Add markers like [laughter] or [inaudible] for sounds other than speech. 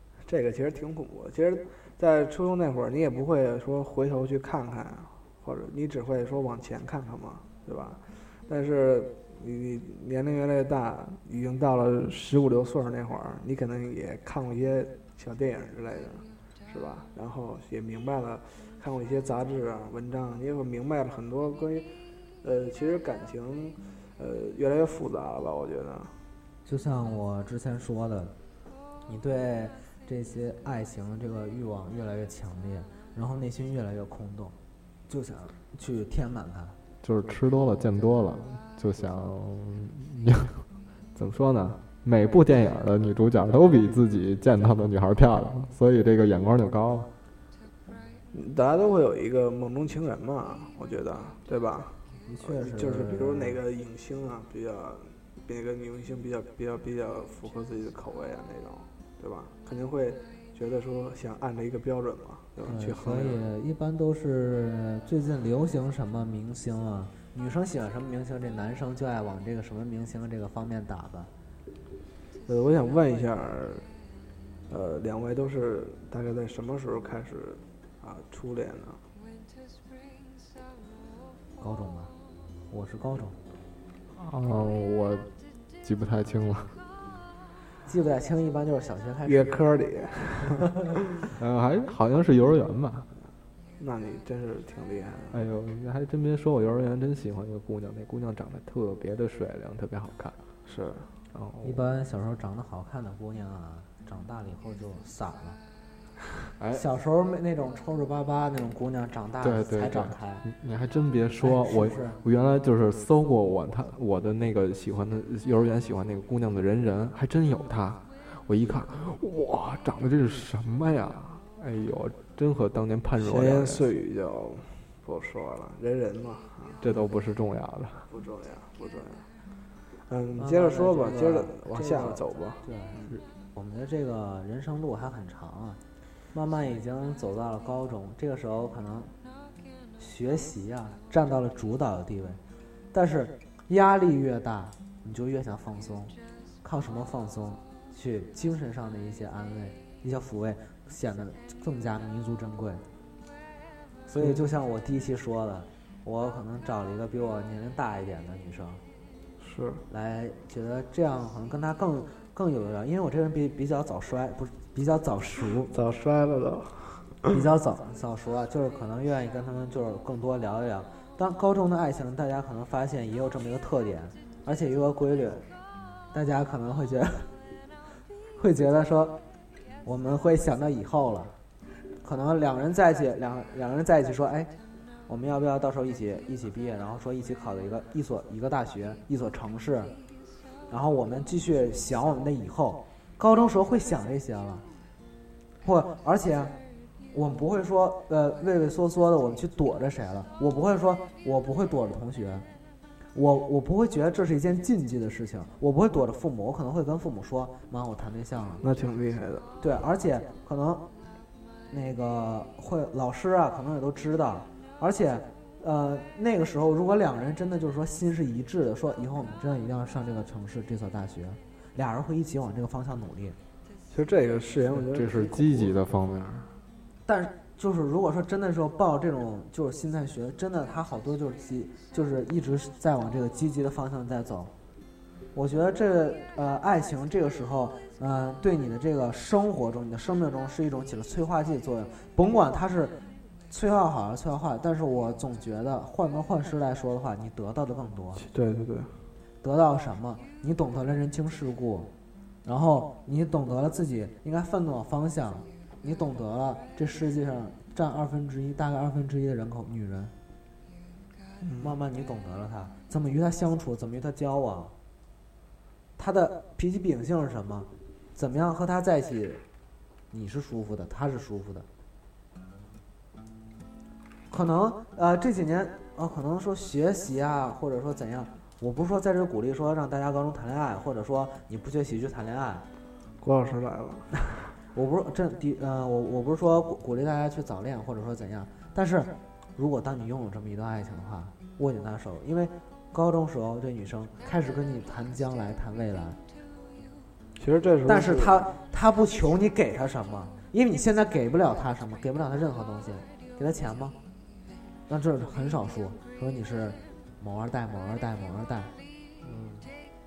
这个其实挺恐怖。其实，在初中那会儿，你也不会说回头去看看，或者你只会说往前看看嘛，对吧？但是你年龄越来越大，已经到了十五六岁那会儿，你可能也看过一些小电影之类的，是吧？然后也明白了，看过一些杂志啊、文章，你也会明白了很多关于，呃，其实感情，呃，越来越复杂了吧？我觉得，就像我之前说的，你对这些爱情的这个欲望越来越强烈，然后内心越来越空洞，就想去填满它。就是吃多了见多了，就想 [laughs] 怎么说呢？每部电影的女主角都比自己见到的女孩漂亮，所以这个眼光就高了。大家都会有一个梦中情人嘛，我觉得，对吧？的确是，就是比如哪个影星啊，比较哪个女明星比较比较比较符合自己的口味啊那种，对吧？肯定会觉得说想按着一个标准嘛，对吧？去衡量。以一般都是最近流行什么明星啊，女生喜欢什么明星，这男生就爱往这个什么明星这个方面打扮。呃，我想问一下，呃，两位都是大概在什么时候开始啊初恋呢？高中吧，我是高中，哦，我记不太清了。记不太清，一般就是小学开始。学。科里，[laughs] 呃，还好像是幼儿园吧。那你真是挺厉害的。哎呦，你还真别说，我幼儿园真喜欢一个姑娘，那姑娘长得特别的水灵，特别好看。是，然后一般小时候长得好看的姑娘啊，长大了以后就散了。哎，小时候没那种抽抽巴巴那种姑娘，长大了对对对才长开。你你还真别说，我哎是是我原来就是搜过我他我的那个喜欢的幼儿园喜欢那个姑娘的人人，还真有她。我一看，哇，长得这是什么呀？哎呦，真和当年判若闲言。碎语就不说了，人人嘛，啊，这都不是重要的。不重要，不重要。嗯，慢接着说吧，接着往下走吧。对，我们的这个人生路还很长啊，慢慢已经走到了高中，这个时候可能学习啊占到了主导的地位，但是压力越大，你就越想放松，靠什么放松？去精神上的一些安慰、一些抚慰，显得更加弥足珍贵。所以，就像我第一期说的，我可能找了一个比我年龄大一点的女生，是，来觉得这样可能跟她更更有缘，因为我这个人比比较早衰，不是比较早熟，早衰了都。比较早早熟啊，就是可能愿意跟他们就是更多聊一聊。当高中的爱情，大家可能发现也有这么一个特点，而且有个规律，大家可能会觉得 [laughs] 会觉得说，我们会想到以后了，可能两个人在一起，两两个人在一起说，哎，我们要不要到时候一起一起毕业，然后说一起考的一个一所一个大学一所城市，然后我们继续想我们的以后。高中时候会想这些了，或而且我们不会说呃畏畏缩缩的我们去躲着谁了，我不会说我不会躲着同学，我我不会觉得这是一件禁忌的事情，我不会躲着父母，我可能会跟父母说妈我谈对象了。那挺厉害的。对，而且可能那个会老师啊，可能也都知道，而且呃那个时候，如果两个人真的就是说心是一致的，说以后我们真的一定要上这个城市这所大学，俩人会一起往这个方向努力。其实这个誓言，我觉得这是积极的方面。但是就是如果说真的说抱这种就是心态学，真的他好多就是积，就是一直在往这个积极的方向在走。我觉得这呃爱情这个时候，呃对你的这个生活中、你的生命中是一种起了催化剂作用，甭管它是催化好还是催化坏，但是我总觉得患得患失来说的话，你得到的更多。对对对，得到什么？你懂得了人情世故，然后你懂得了自己应该奋斗的方向，你懂得了这世界上占二分之一，大概二分之一的人口女人，慢慢你懂得了她怎么与她相处，怎么与她交往，她的脾气秉性是什么，怎么样和她在一起，你是舒服的，她是舒服的。可能呃这几年呃可能说学习啊，或者说怎样，我不是说在这鼓励说让大家高中谈恋爱，或者说你不学习去谈恋爱，郭老师来了。[laughs] 我不是这第呃我我不是说鼓鼓励大家去早恋或者说怎样，但是如果当你拥有这么一段爱情的话，握紧她的手，因为高中时候这女生开始跟你谈将来谈未来，其实这时候，但是她她不求你给她什么，因为你现在给不了她什么，给不了她任何东西，给她钱吗？那这是很少数，说你是某二代某二代某二代，嗯，